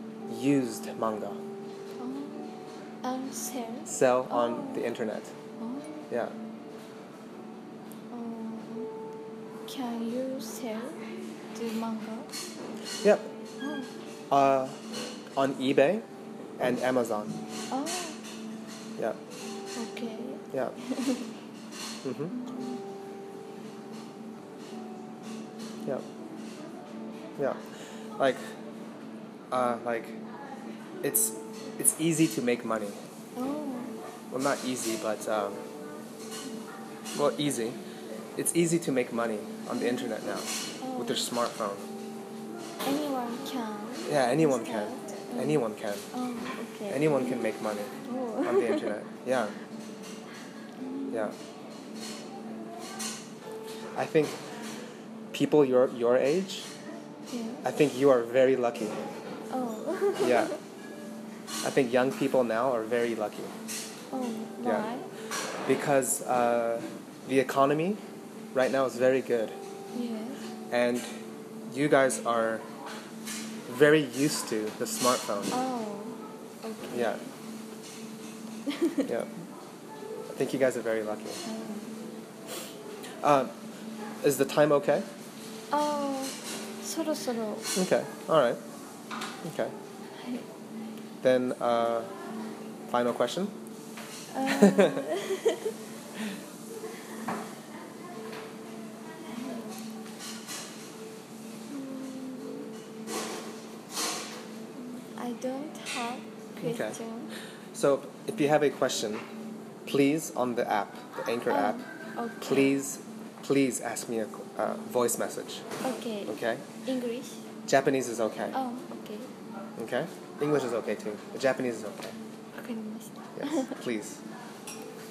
used manga, Oh. And sales. sell on the internet. Oh. Yeah. Oh. Can you sell the manga? Yep. Oh. Uh, on eBay and Amazon. Oh. Yeah. Okay. Yeah. mhm. Yeah. Yeah. Like uh like it's it's easy to make money. Oh. Well not easy but um well easy. It's easy to make money on the internet now with your smartphone. Anyone can. Yeah, anyone can. start. Anyone can. Oh. Okay. Anyone can make money Oh. on the internet. Yeah. Yeah. I think people your your age, Yeah. I think you are very lucky. Oh. Yeah. I think young people now are very lucky oh. Yeah. Why? because uh, the economy right now is very good, Yes. and you guys are very used to the smartphone. Oh. Okay. Yeah. yeah. I think you guys are very lucky. Oh. Uh, is the time okay? ああそろそろ は Okay. All right. Okay. い Then, uh, final question. あー I don't have question So, if you have a question, please on the app, the Anchor app, Oh, okay. please, please ask me a uh, voice message. okay Okay. English Oh, Japanese is okay. あ OK Okay. English is okay too. But Japanese is okay. わかりました Yes. please.